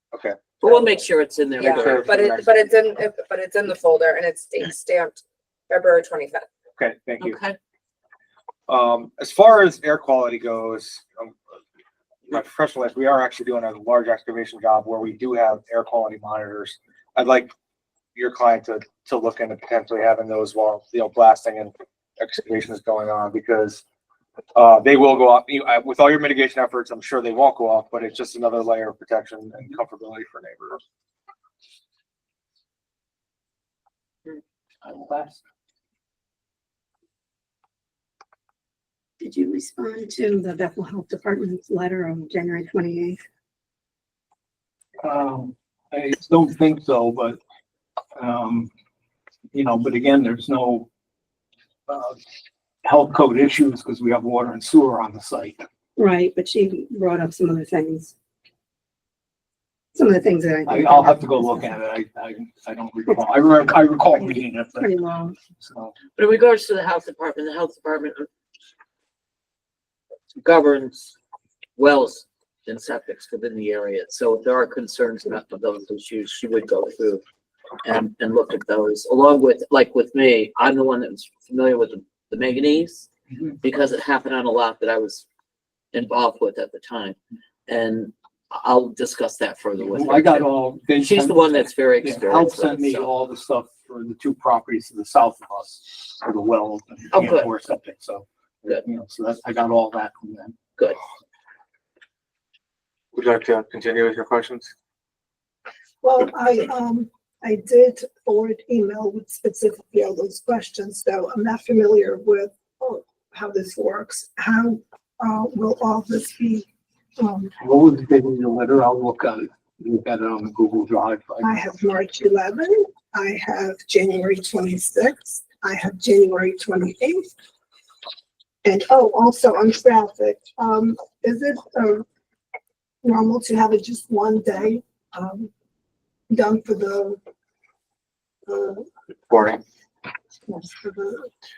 Okay. But we'll make sure it's in there. Yeah. regardless. But it, but it's in, but it's in the folder and it's date stamped February twenty-fifth. Okay, thank you. Okay, Um, as far as air quality goes, um, my professional life, we are actually doing a large excavation job where we do have air quality monitors. I'd like your client to, to look into potentially having those while, you know, blasting and excavation is going on because uh, they will go off, you, I- with all your mitigation efforts, I'm sure they won't go off, but it's just another layer of protection and comfortability for neighbors. I'm glad. Did you respond to the Bethel Health Department's letter on January twenty-eighth? Um, I don't think so, but, um, you know, but again, there's no, uh, health code issues because we have water and sewer on the site. Right, but she brought up some other things. Some of the things that I. I, think- I'll have to go look at it. I, I, I don't recall. I remember, I recall reading it, but, Pretty long. so, But in regards to the health department, the health department governs wells and septics within the area. So if there are concerns about those issues, she would go through and, and look at those, along with, like with me, I'm the one that was familiar with the- the manganese Mhm. because it happened on a lot that I was involved with at the time. And I'll discuss that further with her. I got all. they She's the sent- one that's very Yeah, Health experienced. with sent it, me so- all the stuff for the two properties to the south of us, for the wells and Oh, good. or something, so. Good. You know, so that's, I got all that from them. Would you like to continue with your questions? Well, I, um, I did forward email with specifically all those questions, though I'm not familiar with oh, how this works. How, uh, will all this be, um, What was the date of the letter? I'll look at it, look at it on the Google Drive. I have March 11, I have January 26, I have January 28. And, oh, also on traffic, um, is it, uh, normal to have it just one day, um, done for the, uh, Boarding. Yes, for the-